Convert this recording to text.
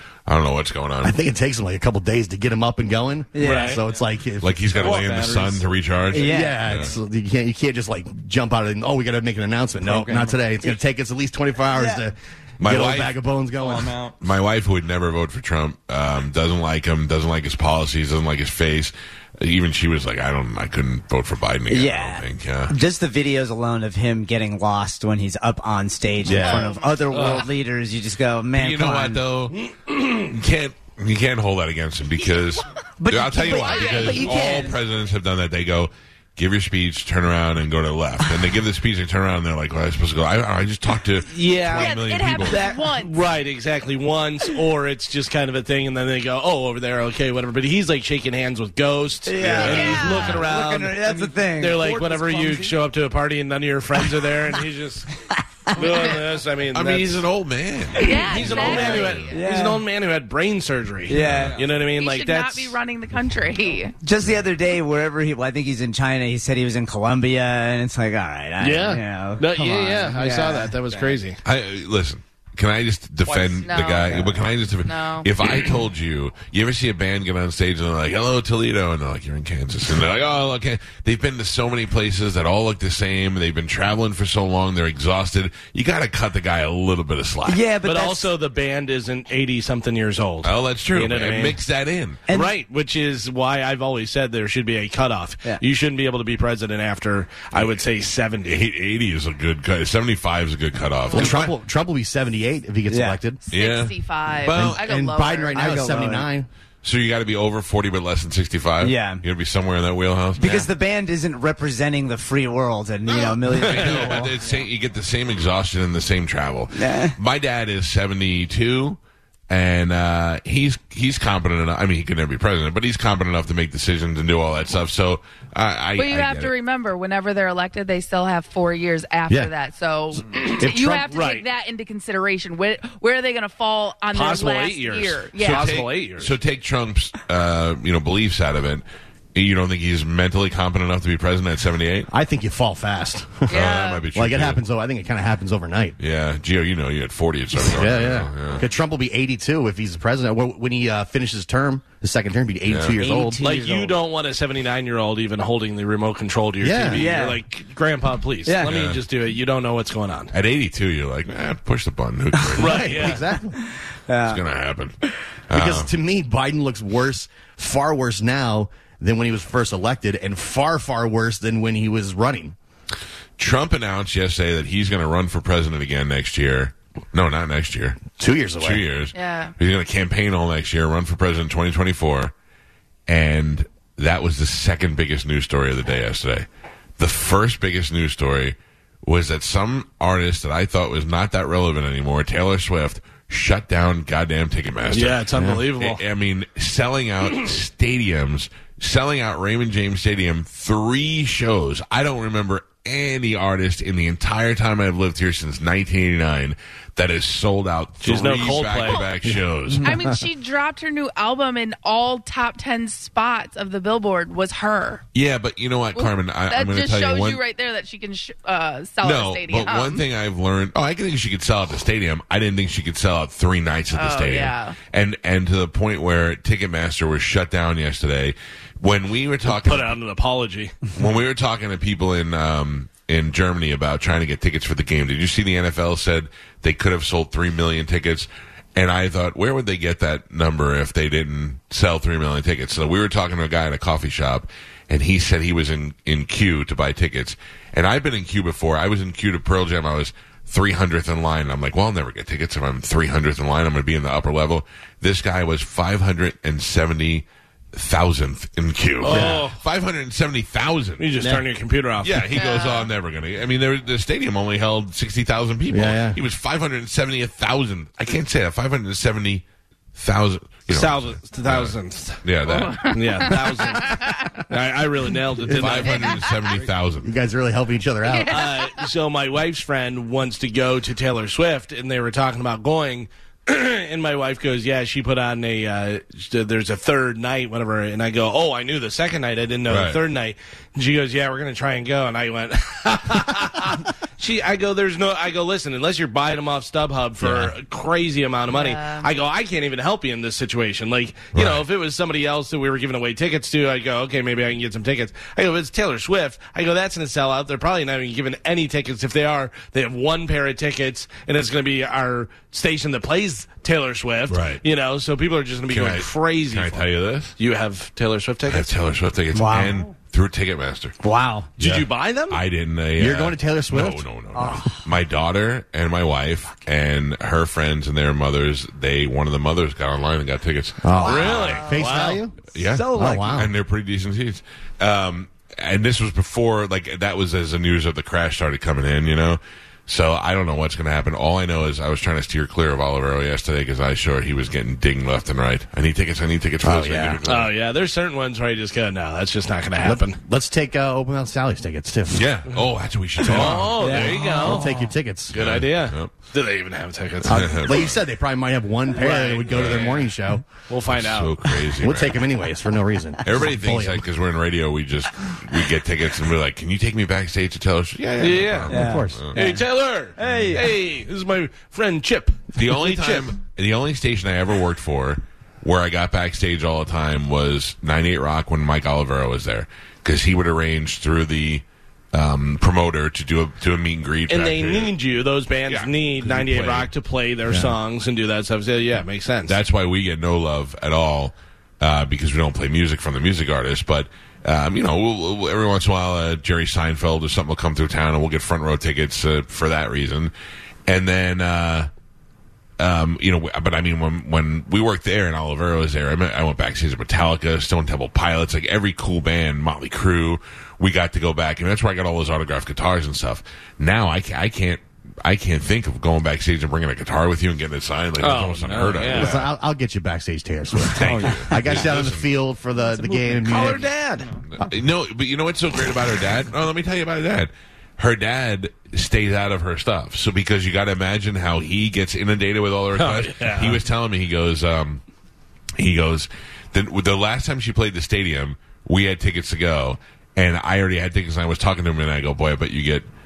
I don't know what's going on. I think it takes him like a couple days to get him up and going. Yeah. So it's like if, like he's got to lay in the batteries. sun to recharge. Yeah. yeah, It's, you can't you can't just like jump out of and oh we got to make an announcement. No, Program. not today. It's going to take us at least 24 hours Yeah. to My get wife- bag of bones going. Out. My wife who would never vote for Trump. Um, doesn't like him. Doesn't like his policies. Doesn't like his face. Even she was like, I don't. I couldn't vote for Biden again. I Yeah. don't think. Yeah. Just the videos alone of him getting lost when he's up on stage in front of other world leaders, you just go, man, you know come what on. though? you can't. You can't hold that against him because. But I'll you- tell you but- why. yeah, Because but you all can. presidents have done that. They go. Give your speech, turn around, and go to the left. And they give the speech and turn around, and they're like, "Well, I'm supposed to go." I, I just talked to Yeah. 20 Yeah, million it people. happens once. Right, exactly. Once, or it's just kind of a thing, and then they go, "Oh, over there, okay, whatever." But he's like shaking hands with ghosts, Yeah. and Yeah. he's looking around. Looking- that's the thing. They're like, Ford whenever you show up to a party and none of your friends are there, and he's just doing this. I mean, I mean, that's- he's an old man. Yeah, he's an old man who had exactly. Yeah. he's an old man who had brain surgery. Yeah. you know what I mean. He like should that's not be running the country. Just the other day, wherever he, well, I think he's in China. He said he was in Colombia, and it's like, all right, I, yeah, you know, No, come yeah, on. yeah. I saw that. That was crazy. I listen. Can I just defend No. the guy? But can I just defend? No. If I told you, you ever see a band get on stage and they're like, "Hello, Toledo," and they're like, "You're in Kansas," and they're like, "Oh, okay." They've been to so many places that all look the same. They've been traveling for so long. They're exhausted. You got to cut the guy a little bit of slack. Yeah, but, But, also, the band isn't eighty something years old. Oh, that's true. You know what I mean? Mix that in. And- right, which is why I've always said there should be a cutoff. Yeah. You shouldn't be able to be president after, I would say, 70. 80 is a good cut. 75 is a good cutoff. Well, Trump will, Trump will be 78 if he gets Yeah. elected. Yeah. 65. Well, I go and lower. Biden right now I is go 79. So you got to be over 40 but less than 65? Yeah. You got to be somewhere in that wheelhouse? because the band isn't representing the free world and you know millions of I know, people. but it's same, you get the same exhaustion and the same travel. Nah. My dad is 72, and uh, he's he's competent enough. I mean, he could never be president, but he's competent enough to make decisions and do all that stuff. So I, I But you I have to it. remember, whenever they're elected, they still have four years after Yeah. that. So you Trump- have to right. take that into consideration. Where, where are they going to fall on Possible their last eight years. year? So possible take, eight years. So take Trump's uh, you know beliefs out of it. You don't think he's mentally competent enough to be president at 78? I think you fall fast. Oh, that might be true. like it too. happens. though. I think it kind of happens overnight. Yeah, Gio, you know, you had 40 at some point. Yeah, you yeah. know, 'Cause Trump will be 82 if he's the president. When when he uh, finishes his term, his second term, he'll be 82 Yeah. years old. 82. like, years you old. don't want a 79 year old even holding the remote control to your Yeah. TV. Yeah. You're like, Grandpa, please, Yeah. let Yeah. me just do it. You don't know what's going on. At 82, you're like, eh, push the button. Who? Right, yeah. Exactly. It's going to happen. Because Uh, to me, Biden looks worse, far worse now than when he was first elected, and far, far worse than when he was running. Trump announced yesterday that he's going to run for president again next year. No, not next year. Two years away. Two years. Yeah. He's going to campaign all next year, run for president 2024. And that was the second biggest news story of the day yesterday. The first biggest news story was that some artist that I thought was not that relevant anymore, Taylor Swift, shut down goddamn Ticketmaster. Yeah, it's unbelievable. I I mean, selling out stadiums, selling out Raymond James Stadium, three shows. I don't remember any artist in the entire time I've lived here since 1989 that has sold out three no back-to-back shows. I mean, she dropped her new album, in all top ten spots of the Billboard was her. Yeah, but you know what, Carmen? I, that I'm just tell shows you you, right there that she can sh- uh, sell at a no, stadium. but one thing I've learned. Oh, I think she could sell out the stadium. I didn't think she could sell out three nights at the Oh, stadium. yeah. And and to the point where Ticketmaster was shut down yesterday. When we were talking, Put out an apology. when we were talking to people in um, in Germany about trying to get tickets for the game, did you see the NFL said they could have sold three million tickets? And I thought, where would they get that number if they didn't sell three million tickets? So we were talking to a guy in a coffee shop, and he said he was in in queue to buy tickets. And I've been in queue before. I was in queue to Pearl Jam. I was 300th in line. I'm like, well, I'll never get tickets if I'm 300th in line. I'm going to be in the upper level. This guy was 570 thousandth in queue. Oh. Five hundred and seventy thousand. You just turn your computer off. Yeah, he goes, "Oh, I'm never gonna." I mean, there, the stadium only held sixty thousand people. Yeah, yeah. He was five hundred and seventy thousand. I can't say that. Five hundred and seventy thousand. You know, Thousands, thousands. Yeah, that Yeah, thousands. I, I really nailed it. Didn't I? five hundred and seventy You guys are really helping each other out. uh, so my wife's friend wants to go to Taylor Swift, and they were talking about going. and my wife goes, "Yeah, she put on a. Uh, there's a third night, whatever." And I go, "Oh, I knew the second night. I didn't know Right. the third night." And she goes, "Yeah, we're gonna try and go." And I went, She, I go, there's no, I go, listen, unless you're buying them off StubHub for Yeah. a crazy amount of money, Yeah. I go, I can't even help you in this situation. Like, you know, if it was somebody else that we were giving away tickets to, I go, okay, maybe I can get some tickets. I go, it's Taylor Swift. I go, that's going to sell out. They're probably not even giving any tickets. If they are, they have one pair of tickets, and it's going to be our station that plays Taylor Swift. Right. You know, so people are just going to be Can going I- crazy. Can I tell it. you this? You have Taylor Swift tickets? I have tickets? Taylor Swift tickets Wow. and through Ticketmaster. Wow. Did you buy them? I didn't. Uh, You're uh, going to Taylor Swift? No, no, no. no. My daughter and my wife and her friends and their mothers. They one of the mothers got online and got tickets. Oh, Really? Face Wow. value? Yeah. So Oh, wow. and they're pretty decent seats. Um, and this was before, like, that was as the news of the crash started coming in, you know. So I don't know what's going to happen. All I know is I was trying to steer clear of Olivero yesterday because I sure he was getting dinged left and right. I need tickets. I need tickets for Oh, this. yeah. I need tickets. Oh yeah, there's certain ones where I just go, no, that's just not going to happen. Let's take uh, Open Mouth Sally's tickets, too. yeah. Oh, that's what we should talk. Oh, there you go. I'll take your tickets. Good idea. Yep. Do they even have tickets? Uh, like you said, they probably might have one pair that would go to their morning show. we'll find So out. crazy. We'll man. take them anyways for no reason. Everybody Bully thinks that 'em. because we're in radio, we just we get tickets and we're like, "Can you take me backstage to tell us?" Yeah, yeah, no Yeah. problem. Yeah. Of course. Hey Taylor. Hey, hey, this is my friend Chip. The only Hey, Chip. time, the only station I ever worked for where I got backstage all the time was 98 Rock when Mike Olivero was there because he would arrange through the um, promoter to do a do a meet and greet. And they need you. Those bands Yeah. need 'Cause you 98. Rock to play their songs and do that stuff. So, yeah, it makes sense. That's why we get no love at all uh, because we don't play music from the music artist. But um, you know, we'll, we'll- every once in a while, uh, Jerry Seinfeld or something will come through town, and we'll get front row tickets uh, for that reason. And then, uh, um, you know, but I mean, when when we worked there and Olivero was there, I, I went backstage with Metallica, Stone Temple Pilots, like every cool band, Motley Crue. We got to go back, and that's where I got all those autographed guitars and stuff. Now I, I can't. I can't think of going backstage and bringing a guitar with you and getting it signed. Like, that's Oh, almost no, unheard of. yeah. Listen, I'll, I'll get you backstage, Taylor Swift. Thank you. I got you down on the field for the, the game in Call her dad. Uh, No, but you know what's so great about her dad? Oh, let me tell you about her dad. Her dad stays out of her stuff. So because you got to imagine how he gets inundated with all her requests. yeah. He was telling me he goes, um, he goes. The, the last time she played the stadium, we had tickets to go, and I already had tickets. And I was talking to him, and I go, "Boy, I bet you get